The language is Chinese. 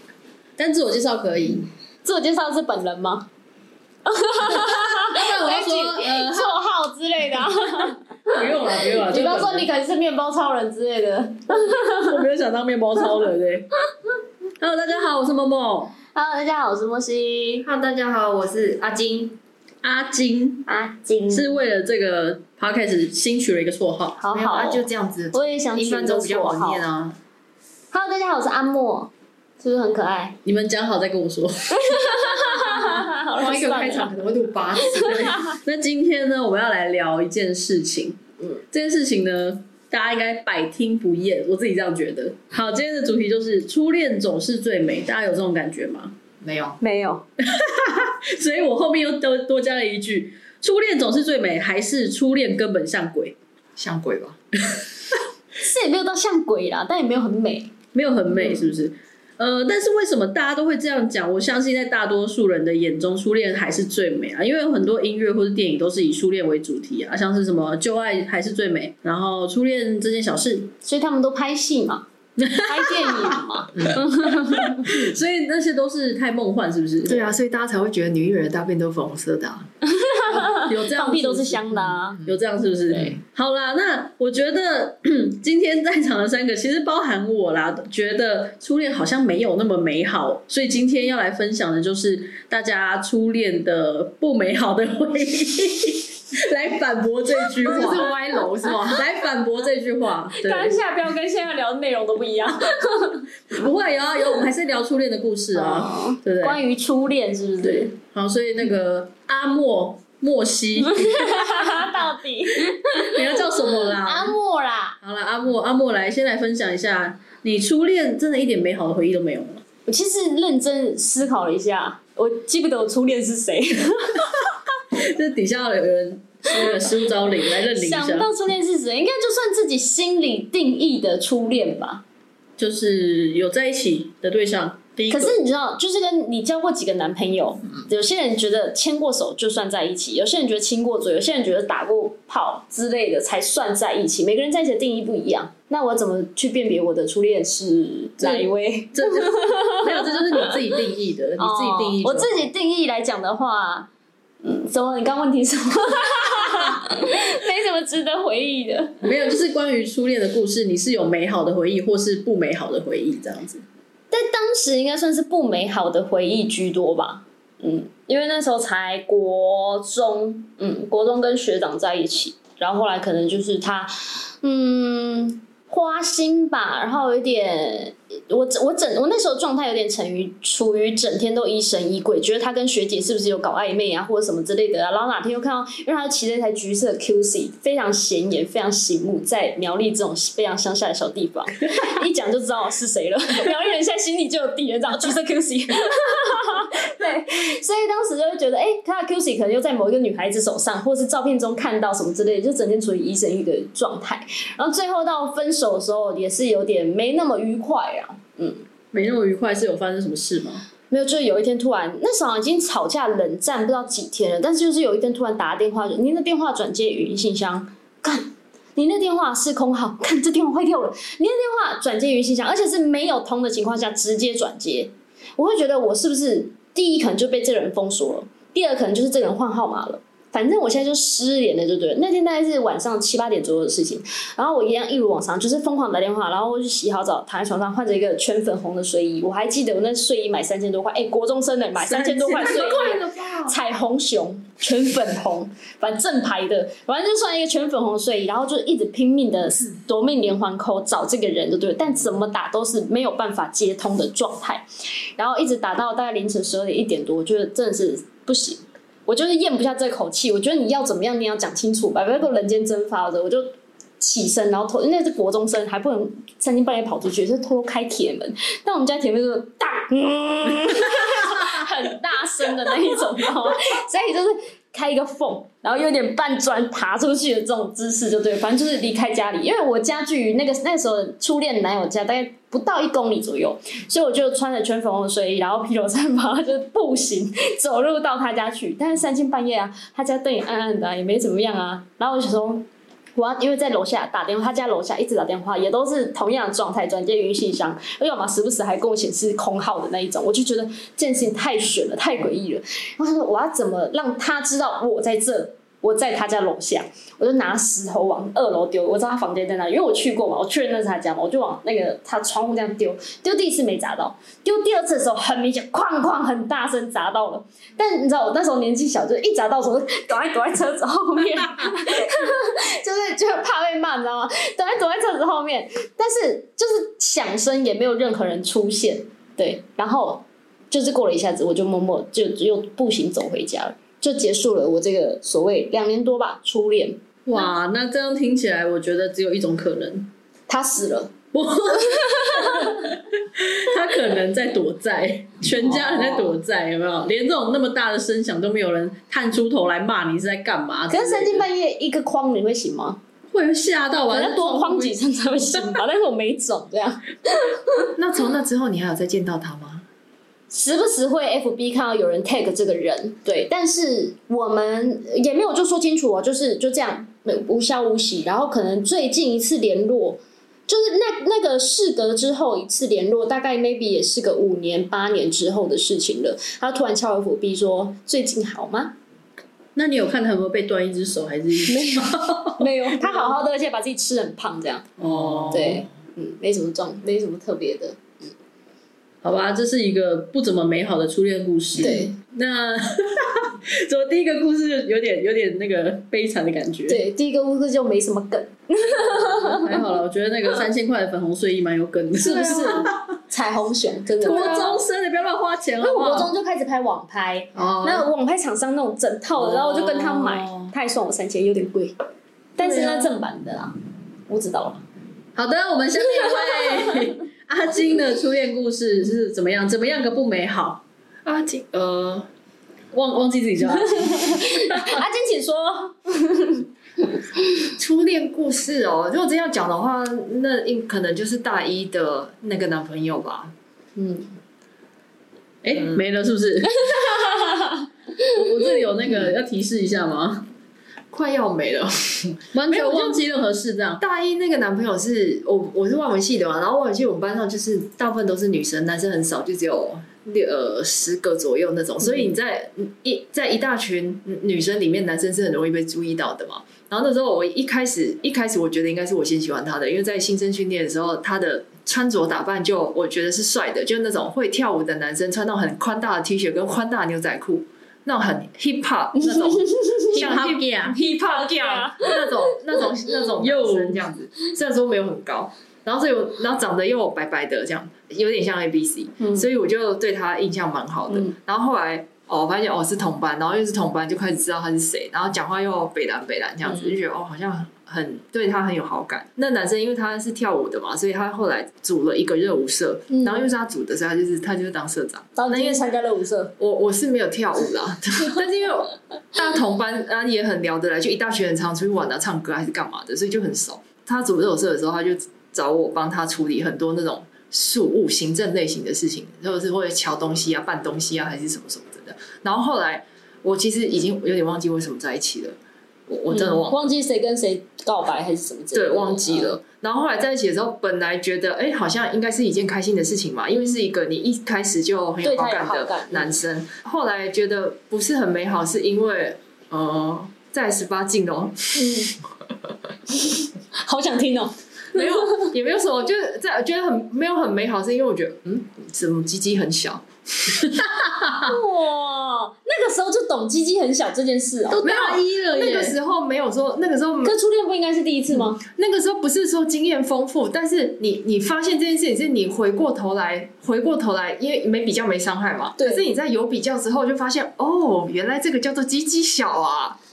但自我介绍可以。自我介绍是本人 吗？要不然我就说，呃，哎绰号之类的、啊，不用了，不用了。比方说就你可能是面包超人之类的。我没有想当面包超人嘞。Hello，大家好，我是默默， Hello，大家好，我是莫西。 Hello，大家好，我是阿金。阿金阿金是为了这个 podcast 新取了一个绰号。好没好有哦，啊，就这样子，我也想取一般个都比较绰好号。念啊。 Hello，大家好，我是阿莫，是不是很可爱？你们讲好再跟我说。 好然后一个开场可能会录八次，那今天呢，我们要来聊一件事情。嗯嗯，这件事情呢，大家应该百听不厌，我自己这样觉得。好，今天的主题就是初恋总是最美，大家有这种感觉吗？ 没有，没有， 所以我后面又多多加了一句：初恋总是最美，还是初恋根本像鬼？像鬼吧？是也没有到像鬼啦，但也没有很美。没有很嗯美，是不是？呃，但是为什么大家都会这样讲？我相信在大多数人的眼中，初恋还是最美啊，因为有很多音乐或者电影都是以初恋为主题啊，像是什么《旧爱还是最美》，然后《初恋这件小事》，所以他们都拍戏嘛，拍电影 嘛。所以那些都是太梦幻，是不是？对啊，所以大家才会觉得女艺人的大便都粉红色的啊。有这样放屁都不是香的啊！有这样是不是对？好啦，那我觉得 今天在场的三个，其实包含我啦，觉得初恋好像没有那么美好，所以今天要来分享的就是大家初恋的不美好的回忆，来反驳这句 这是话，歪楼是吗？ 来反驳这句话。对，下标跟现在聊的内容都不一样。不会有啊有，我们还是聊初恋的故事啊，哦对不对？关于初恋是不对是？，好，所以那个阿莫莫 西，到底你要叫什么啦？ 阿莫啦，好了，阿莫，阿莫来，先来分享一下，你初恋真的一点美好的回忆都没有吗？我其实认真思考了一下，我记不得我初恋是谁。这底下有人说了失物招领，来认领一 想不下，到初恋是谁，应该就算自己心里定义的初恋吧。就是有在一起的对象，第一可个是你知道，就是跟你交过几个男朋友，有些人觉得牵过手就算在一起，有些人觉得亲过嘴，有些人觉得打过炮之类的才算在一起。每个人在一起的定义不一样，那我怎么去辨别我的初恋是哪一位？这 没有，这就是你自己定义的，你自己定义、哦我自己。定义来讲的话，嗯，什么？你刚问题什么？ 没什么值得回忆的。没有，就是关于初恋的故事，你是有美好的回忆，或是不美好的回忆这样子。当时应该算是不美好的回忆居多吧。嗯，因为那时候才国中，嗯，国中跟学长在一起，然后后来可能就是他，嗯，花心吧，然后有一点，我我整我那时候状态有点处于处于整天都疑神疑鬼，觉得他跟学姐是不是有搞暧昧啊，或者什么之类的啊，然后哪天又看到，因为他骑了一台橘色的 QC，非常显眼，非常醒目，在苗栗这种非常乡下的小地方， 一讲就知道是 谁了。苗栗人现在心里就有底了，知道哦橘色 QC。对，所以当时就会觉得，哎、他的 QC 可能又在某一个女孩子手上，或是照片中看到什么之类的，就整天处于疑神疑鬼的状态。然后最后到分手的时候，也是有点没那么愉快啊。没那么愉快，是有发生什么事吗？没有，就是有一天突然，那时候好像已经吵架冷战不知道几天了，但是就是有一天突然打电话，您的电话转接语音信箱，看。您的电话是空号，看这电话坏掉了。您的电话转接语音信箱，而且是没有通的情况下直接转接，我会觉得我是不是第一可能就被这个人封锁了，第二可能就是这个人换号码了。反正我现在就失联了，就对了。那天大概是晚上七八点左右的事情，然后我一样一如往常，就是疯狂打电话，然后我去洗好澡，躺在床上换着一个全粉红的睡衣。我还记得我那睡衣买三千多块，哎、国中生的买三千多块睡衣，了吧？彩虹熊，全粉红，反正正牌的，反正就穿一个全粉红睡衣，然后就一直拼命 的夺命连环扣找这个人，对不对？但怎么打都是没有办法接通的状态，然后一直打到大概凌晨十二点一点多，我觉得真的是不行。我就是咽不下这口气，我觉得你要怎么样，你要讲清楚吧，不要给我人间蒸发的。我就起身，然后偷，因为那是国中生，还不能三更半夜跑出去，就偷偷开铁门。但我们家铁门就是大，嗯很大声的那一种，然后所以就是开一个缝，然后有点半砖爬出去的这种姿势，就对，反正就是离开家里，因为我家距于那个那时候的初恋男友家大概不到一公里左右，所以我就穿着全粉红的睡衣，然后披头散发， 就是步行走路到他家去。但是三更半夜啊，他家灯也暗暗的啊、也没怎么样啊。然后我就想说，我要因为在楼下打电话，他家楼下一直打电话，也都是同样的状态，转接语音信箱，要么时不时还跟我显示空号的那一种，我就觉得这件事情太悬了，太诡异了。然后他说我要怎么让他知道我在这，我在他家楼下，我就拿石头往二楼丢，我知道他房间在哪里，因为我去过嘛，我确认那是他家嘛，我就往那个他窗户这样丢，丢第一次没砸到，丢第二次的时候很明显，哐哐很大声砸到了，但你知道我那时候年纪小，就一砸到的时候 赶快躲在车子后面。 就是就怕被骂，你知道吗？躲在躲在车子后面，但是就是响声也没有任何人出现，对，然后就是过了一下子，我就默默就又步行走回家了，就结束了我这个所谓两年多吧初恋，哇，那这样听起来，我觉得只有一种可能，他死了， 他可能在躲债，全家人在躲债，有没有？连这种那么大的声响都没有人探出头来骂你是在干嘛之可类的？是三更半夜一个框你会醒吗？会吓到啊可吧？能多框几声才会醒 吧，但是我没肿这样。 那从那之后，你还有再见到他吗？时不时会 FB 看到有人 tag 这个人，对，但是我们也没有就说清楚哦，就是就这样没无消无息。然后可能最近一次联络，就是那那个事隔之后一次联络，大概 maybe 也是个五年八年之后的事情了。他突然敲我 FB 说：“最近好吗那你有看他有没有被断一只手，还是一只？” 没有， 他好好的，而且把自己吃很胖，这样，哦，对，嗯，没什么状，没什么特别的。好吧，这是一个不怎么美好的初恋故事。对，那 怎么第一个故事就有点有点那个悲惨的感觉？，对，第一个乌克就没什么梗，还好了，我觉得那个三千块的粉红睡衣蛮有梗的，是 啊不是？彩虹熊真的，国啊中生的不要乱花钱，那好不我国中好？就开始拍网拍，哦那网拍厂商那种整套的，然后我就跟他买哦，他还送我三千，有点贵，但是对那啊正版的啦，啊我知 道了。好的，我们下面一位阿金的初恋故事是怎么样？怎么样个不美好？阿金，呃，忘忘记自己叫阿金，阿金，请说。初恋故事哦，如果真要讲的话，那应可能就是大一的那个男朋友吧。嗯，哎、没了是不是？我我这里有那个要提示一下吗？快要没了。完全我就忘记任何事，这样大一那个男朋友是我，我是外文系的嘛，然后外文系我们班上就是大部分都是女生，男生很少，就只有六呃十个左右那种。所以你在嗯一在一大群女生里面，男生是很容易被注意到的嘛。然后那时候我一开始一开始我觉得应该是我先喜欢他的，因为在新生训练的时候，他的穿着打扮就我觉得是帅的，就那种会跳舞的男生，穿到很宽大的 T 恤跟宽大的牛仔裤，那种很 hip hop 那 种像 Hip hop girl hip hop girl 那种那种那种男生这样子，虽然说没有很高，然后所以我然后长得又白白的这样，有点像 A B C，、嗯所以我就对他印象蛮好的。嗯然后后来哦，发现哦是同班，然后又是同班，就开始知道他是谁，然后讲话又北蓝北蓝这样子，就觉得哦好像很对他很有好感。那男生因为他是跳舞的嘛，所以他后来组了一个热舞社，嗯然后又是他组的，所以他就是他就是当社长。然后那你因也为参加了舞社，我我是没有跳舞啦，但是因为我大家同班啊也很聊得来，就一大群人常出去玩啊、唱歌还是干嘛的，所以就很熟。他组这首社的时候，他就找我帮他处理很多那种事务、行政类型的事情，或者是会瞧东西啊、办东西啊，还是什么什么的。然后后来我其实已经有点忘记为什么在一起了，我我真的忘了。嗯忘记谁跟谁告白还是什么之类对，的？忘记嗯了。然后后来在一起的时候，本来觉得哎、好像应该是一件开心的事情嘛，因为是一个你一开始就很有对好他有感好感的男生。后来觉得不是很美好，是因为呃，在十八禁哦， 嗯。 好想听哦，没有也没有什么，就是在觉得很没有很美好，是因为我觉得嗯，怎么鸡鸡很小？啊哇，那个时候就懂鸡鸡很小这件事哦。都大啊一了耶，那个时候没有说，那个时候可初恋不应该是第一次吗？那个时候不是说经验丰富，但是你你发现这件事情是你回过头来回过头来，因为没比较没伤害嘛。对可是你在有比较之后，就发现哦，原来这个叫做鸡鸡小啊。